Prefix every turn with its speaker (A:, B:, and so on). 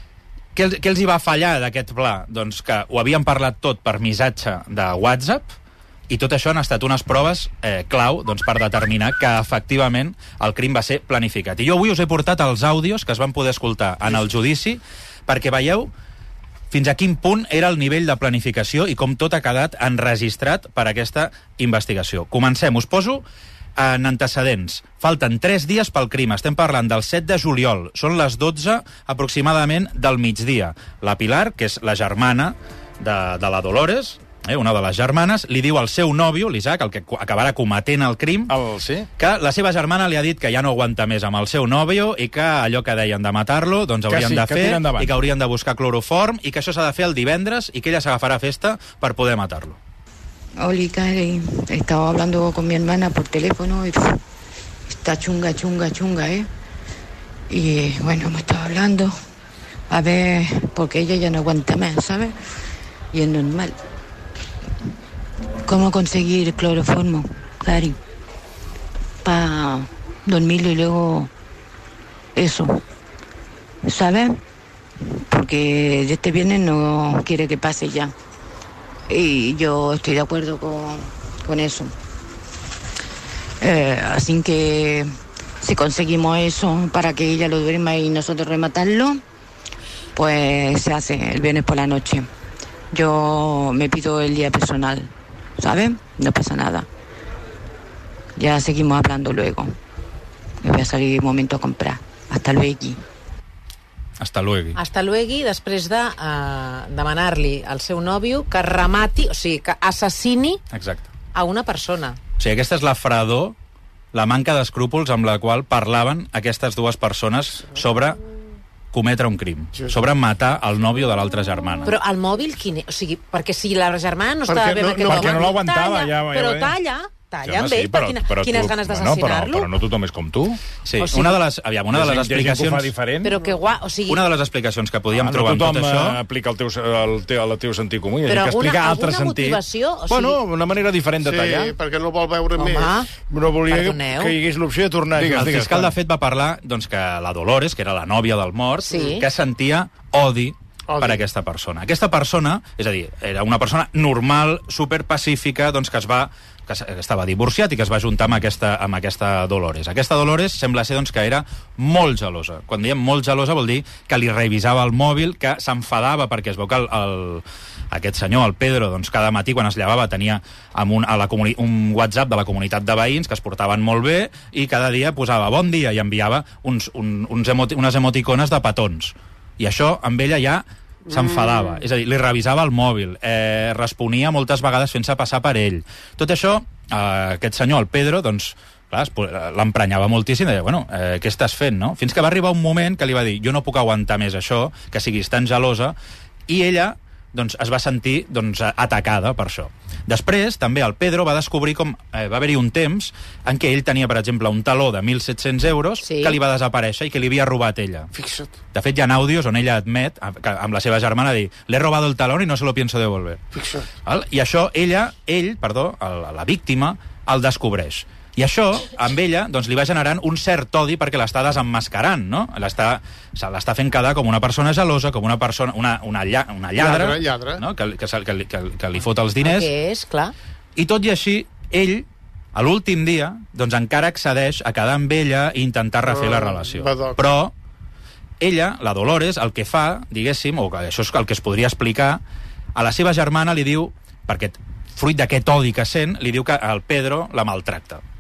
A: Què, els- què els hi va fallar d'aquest pla? Doncs que ho havien parlat tot per missatge de WhatsApp i tot això han estat unes proves eh, clau doncs, per determinar que efectivament el crim va ser planificat. I jo avui us he portat els àudios que es van poder escoltar en el judici perquè veieu fins a quin punt era el nivell de planificació i com tot ha quedat enregistrat per aquesta investigació. Comencem, us poso en antecedents. Falten 3 dies pel crim. Estem parlant del 7 de juliol. Són les 12 aproximadament del migdia. La Pilar, que és la germana de, de la Dolores, eh, una de les germanes, li diu al seu nòvio, l'Isaac, el que co- acabarà cometent el crim,
B: El, sí?
A: que la seva germana li ha dit que ja no aguanta més amb el seu nòvio i que allò que deien de matar-lo doncs
B: Que
A: haurien
B: sí,
A: de
B: que
A: fer
B: tira endavant.
A: i que haurien de buscar cloroform i que això s'ha de fer el divendres i que ella s'agafarà festa per poder matar-lo.
C: Oli, Cari, eh, estaba hablando con mi hermana por teléfono y pf, está chunga, chunga, chunga, ¿eh? Y eh, bueno, hemos estado hablando, a ver, porque ella ya no aguanta más, ¿sabes? Y es normal. ¿Cómo conseguir cloroformo, Cari? Para dormirlo y luego eso, ¿sabes? Porque este viernes no quiere que pase ya. Y yo estoy de acuerdo con, con eso. Eh, así que si conseguimos eso para que ella lo duerma y nosotros rematarlo, pues se hace el viernes por la noche. Yo me pido el día personal, ¿sabes? No pasa nada. Ya seguimos hablando luego. Me voy a salir un momento a comprar. Hasta luego.
A: Hasta luego.
D: Hasta luego, després de uh, demanar-li al seu nòvio que remati, o sigui, que assassini
A: Exacte.
D: a una persona.
A: O sigui, aquesta és la fredor, la manca d'escrúpols amb la qual parlaven aquestes dues persones sobre cometre un crim, sobre matar el nòvio de l'altra germana.
D: Però el mòbil, quin és? O sigui, perquè si la germana no
E: Perquè
D: estava bé amb
E: no-
D: aquest
E: no-
D: home...
B: perquè no l'aguantava,
D: talla,
B: ja- ja
D: Però
B: ho he dit.
D: talla, talla amb ell, per quina, quines ganes
B: Bueno, però,
D: d'assassinar-lo.
B: però no tothom és com tu.
A: Sí,
D: o sigui-
A: una de les, aviam, una de
B: Hi
A: les
B: ha gent que ho fa
A: explicacions...
B: diferent.
D: Però que guà, o sigui...
A: Una de les explicacions que podíem
B: Ah, no
A: trobar en
B: tothom
A: tot això...
B: eh, aplica el teu, el, teu, el teu sentit comú, hi ha
D: Però
B: gent que
D: alguna-
B: explica altre
D: alguna
B: sentit.
D: motivació, o sigui-
B: Bueno, una manera diferent de tallar.
E: Sí, perquè no el vol veure
D: Home,
E: més.
F: Però volia que,
D: Perdoneu.
F: que hi hagués l'opció de tornar.
B: Digues,
A: El
B: digues.
A: fiscal, de fet, va parlar doncs, que la Dolores, que era la nòvia del mort,
D: Sí.
A: que sentia odi
E: Odi.
A: per aquesta persona. Aquesta persona, és a dir, era una persona normal, superpacífica, doncs que es va que s- que estava divorciat i que es va juntar amb aquesta, amb aquesta Dolores. Aquesta Dolores sembla ser doncs, que era molt gelosa. Quan diem molt gelosa vol dir que li revisava el mòbil, que s'enfadava perquè es veu que el, el, aquest senyor, el Pedro, doncs, cada matí quan es llevava tenia amb un, a la comuni- un WhatsApp de la comunitat de veïns que es portaven molt bé i cada dia posava bon dia i enviava uns, un, uns emoti unes emoticones de petons. I això amb ella ja s'enfadava. És a dir, li revisava el mòbil, eh, responia moltes vegades fent-se passar per ell. Tot això, eh, aquest senyor, el Pedro, doncs, clar, es po- eh, l'emprenyava moltíssim, deia, bueno, eh, què estàs fent, no? Fins que va arribar un moment que li va dir, jo no puc aguantar més això, que siguis tan gelosa, i ella doncs, es va sentir doncs, a- atacada per això. Després, també el Pedro va descobrir com eh, va haver-hi un temps en què ell tenia, per exemple, un taló de 1.700 euros
D: Sí.
A: sí. que li va desaparèixer i que li havia robat ella.
E: Fixa't,
A: De fet, hi ha àudios on ella admet, a- que- amb la seva germana, dir «l'he robado el talón y no se lo pienso devolver».
E: fixa't.
A: Val? I això, ella, ell, perdó, el, la víctima, el descobreix. I això, amb ella, doncs, li va generant un cert odi perquè l'està desenmascarant, no? L'està se l'està fent quedar com una persona gelosa, com una persona, una, una, lla, una lladra,
E: Lladre, lladre.
A: No? Que, que, se- que, li- que, que li fot els
D: El
A: diners.
D: que és, clar.
A: I tot i així, ell, a l'últim dia, doncs encara accedeix a quedar amb ella i intentar refer
E: Ah,
A: la relació.
E: badoc.
A: Però ella, la Dolores, el que fa, diguéssim, o que això és el que es podria explicar, a la seva germana li diu, perquè fruit d'aquest odi que sent, li diu que el Pedro la maltracta.